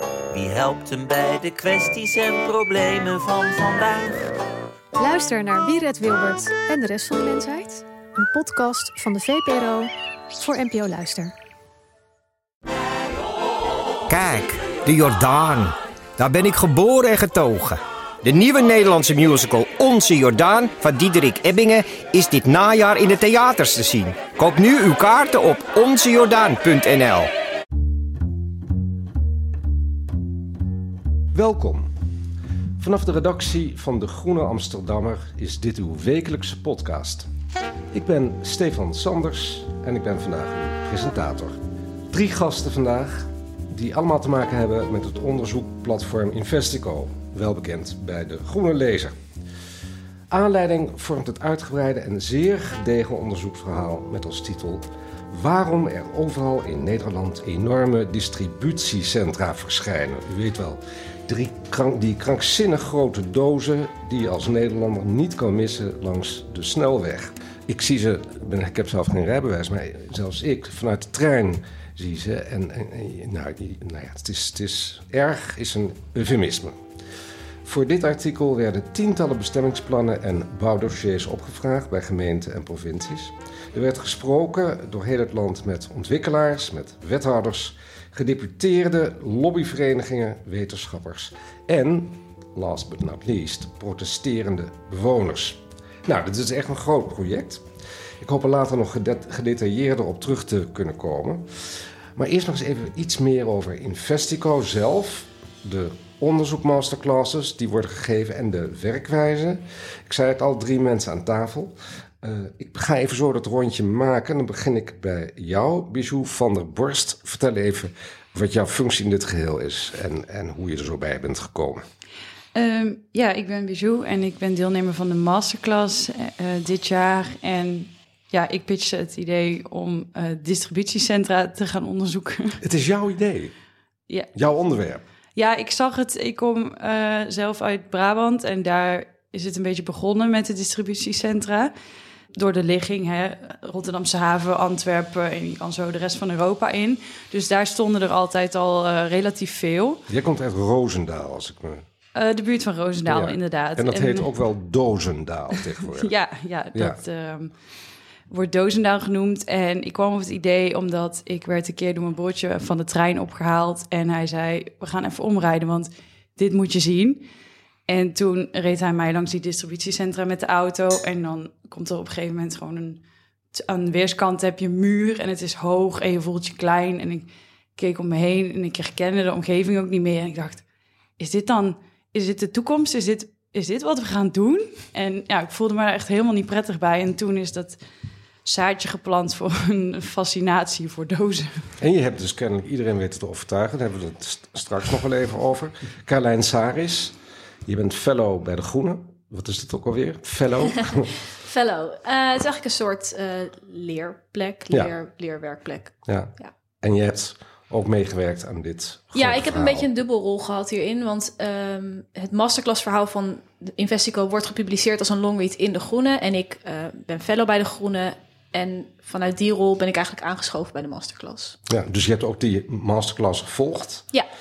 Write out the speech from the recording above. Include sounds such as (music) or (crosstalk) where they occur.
Wie helpt hem bij de kwesties en problemen van vandaag? Luister naar Wie redt Wilbert en de rest van de mensheid. Een podcast van de VPRO voor NPO Luister. Kijk, de Jordaan. Daar ben ik geboren en getogen. De nieuwe Nederlandse musical Onze Jordaan van Diederik Ebbingen is dit najaar in de theaters te zien. Koop nu uw kaarten op onzejordaan.nl. Welkom. Vanaf de redactie van De Groene Amsterdammer is dit uw wekelijkse podcast. Ik ben Stefan Sanders en ik ben vandaag uw presentator. Drie gasten vandaag die allemaal te maken hebben met het onderzoekplatform Investico, wel bekend bij de Groene Lezer. Aanleiding vormt het uitgebreide en zeer gedegen onderzoeksverhaal met als titel Waarom er overal in Nederland enorme distributiecentra verschijnen. U weet wel, krank, die krankzinnig grote dozen die je als Nederlander niet kan missen langs de snelweg. Ik zie ze, ik heb zelf geen rijbewijs, maar zelfs ik vanuit de trein zie ze. En, nou, die, nou ja, het is, het is erg, is een eufemisme. Voor dit artikel werden tientallen bestemmingsplannen en bouwdossiers opgevraagd bij gemeenten en provincies. Er werd gesproken door heel het land met ontwikkelaars, met wethouders, gedeputeerden, lobbyverenigingen, wetenschappers en, last but not least, protesterende bewoners. Nou, dit is echt een groot project. Ik hoop er later nog gedet- gedetailleerder op terug te kunnen komen. Maar eerst nog eens even iets meer over Investico zelf. De onderzoekmasterclasses die worden gegeven en de werkwijze. Ik zei het al, drie mensen aan tafel. Eh, ik ga even zo dat rondje maken. Dan begin ik bij jou, Bijou van der Borst. Vertel even wat jouw functie in dit geheel is en, en hoe je er zo bij bent gekomen. Ehm, ja, ik ben Bijou en ik ben deelnemer van de masterclass eh, eh, dit jaar. En ja, ik pitchte het idee om eh, distributiecentra te gaan onderzoeken. (laughs) Het is jouw idee, ja. jouw onderwerp. ja, ik zag het. Ik kom eh, zelf uit Brabant en daar is het een beetje begonnen met de distributiecentra. Door de ligging, hè, Rotterdamse haven, Antwerpen en je kan zo de rest van Europa in. Dus daar stonden er altijd al eh, relatief veel. Jij komt uit Roosendaal, als ik me... De buurt van Roosendaal, Ja. inderdaad. En dat heet ook wel Dozendaal tegenwoordig. (laughs) Ja, ja, Ja. dat ehm, wordt Dozendaal genoemd. En ik kwam op het idee omdat ik werd een keer door mijn broertje van de trein opgehaald. En hij zei, we gaan even omrijden, want dit moet je zien. En toen reed hij mij langs die distributiecentra met de auto. En dan komt er op een gegeven moment gewoon een... Aan weerskant heb je een muur en het is hoog en je voelt je klein. En ik keek om me heen en ik herkende de omgeving ook niet meer. En ik dacht, is dit dan... Is dit de toekomst? Is dit, is dit wat we gaan doen? En ja, ik voelde me daar echt helemaal niet prettig bij. En toen is dat zaadje geplant voor (laughs) een fascinatie voor dozen. En je hebt dus kennelijk iedereen weten te overtuigen. Daar hebben we het st- straks nog wel even over. Carlijn Saris, je bent fellow bij De Groene. Wat is het ook alweer? Fellow? (laughs) Fellow. Eh, het is eigenlijk een soort eh, leerplek, Ja. leer, leerwerkplek. ja. Ja. En je hebt ook meegewerkt aan dit Ja, ik heb een beetje een dubbelrol gehad hierin. Want ehm, het masterclassverhaal van Investico wordt gepubliceerd als een longread in De Groene. En ik eh, ben fellow bij De Groene. En vanuit die rol ben ik eigenlijk aangeschoven bij de masterclass. Ja, dus je hebt ook die masterclass gevolgd. Ja,